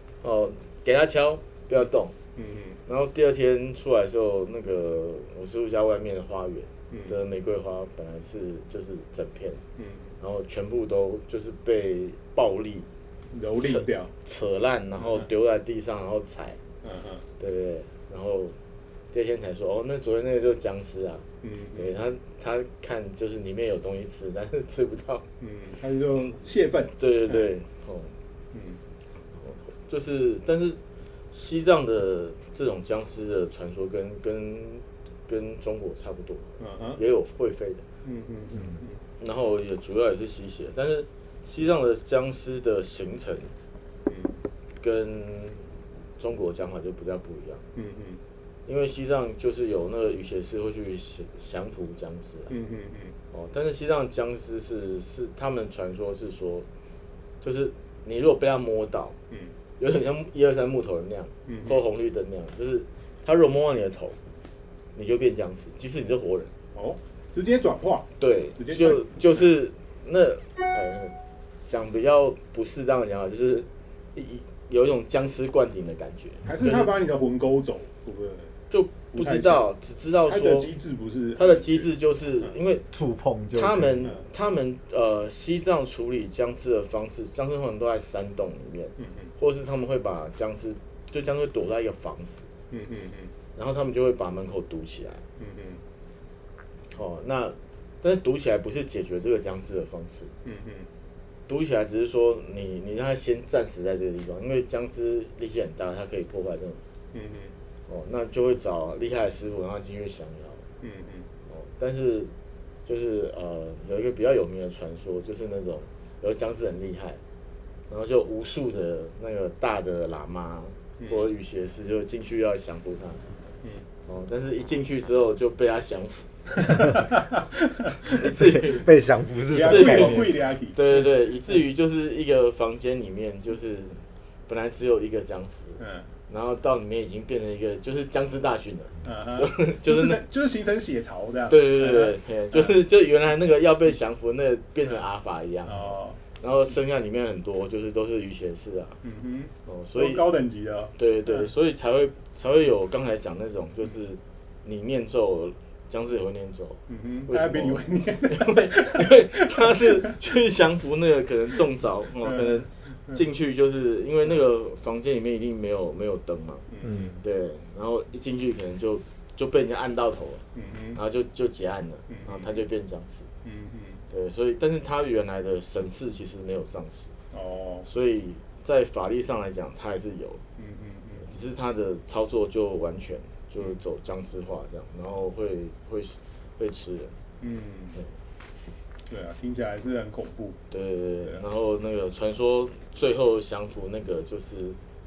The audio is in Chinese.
哦给他敲，不要动。嗯然后第二天出来的时候，那个我师傅家外面的花园嗯的玫瑰花本来是就是整片，嗯然后全部都就是被暴力嗯，蹂躏掉。扯烂，然后丢在地上，然后踩，嗯嗯对不对？然后第二天才说，哦，那昨天那个就是僵尸啊，嗯对他他看就是里面有东西吃，但是吃不到，嗯，他就泄愤。对对对，哦，嗯。就是但是西藏的这种僵尸的传说跟跟跟中国差不多，嗯哼。也有会飞的。嗯嗯嗯。然后也主要也是吸血，但是西藏的僵尸的形成嗯。跟中国讲法就比较不一样，嗯嗯因为西藏就是有那个雨鞋师会去降降服僵尸啊，嗯嗯哦，但是西藏僵尸是是他们传说是说，就是你如果被他摸到，嗯。有点像一二三木头人那样，嗯或红绿灯那样，就是他如果摸到你的头，你就变僵尸，即使你是活人。哦，直接转化，对直接，就看就是那呃，讲比较不适当的讲法，就是一有一种僵尸灌顶的感觉，还是他把你的魂勾走，对不会？就不知道，只知道说它的机制不是它的机制就是因为触碰就他们嗯他们呃西藏处理僵尸的方式，僵尸通常都在山洞里面，嗯或者是他们会把僵尸就僵尸躲在一个房子，嗯嗯嗯然后他们就会把门口堵起来。嗯嗯哦，那但是堵起来不是解决这个僵尸的方式，嗯嗯堵起来只是说你你让他先暂时在这个地方，因为僵尸力气很大，它可以破坏这种。嗯哦，那就会找厉害的师傅然后进去降妖。嗯嗯哦，但是就是呃有一个比较有名的传说，就是那种有个僵尸很厉害，然后就无数的那个大的喇嘛嗯或者雨邪师就进去要降服他。嗯哦，但是一进去之后就被他降服，以至于被降服是嗯，至于什么概念？贵的体，对对对，以至于就是一个房间里面就是本来只有一个僵尸，嗯然后到里面已经变成一个就是僵尸大军了。嗯就是就是形成血槽这样，对对对就是就原来那个要被降服那个变成阿法一样，哦，然后剩下里面很多就是都是鱼血士啊，嗯哼，哦，所以都高等级的哦，对对对，嗯所以才会才会有刚才讲那种就是你念咒，僵尸也会念咒，嗯哼，为什么他比你会念，因为因为他是去降服那个可能中招哦，嗯可能进去就是因为那个房间里面一定没有没有灯嘛，嗯，对，然后一进去可能就就被人家按到头了，嗯然，后就就结案了嗯，然后他就变僵尸。嗯哼，对，所以但是他原来的神识其实没有丧失，哦，所以在法律上来讲，他还是有，嗯嗯嗯，只是他的操作就完全就是走僵尸化这样，然后会会会吃人，嗯，对啊，听起来还是很恐怖，对对对对啊。然后那个传说最后降服那个就是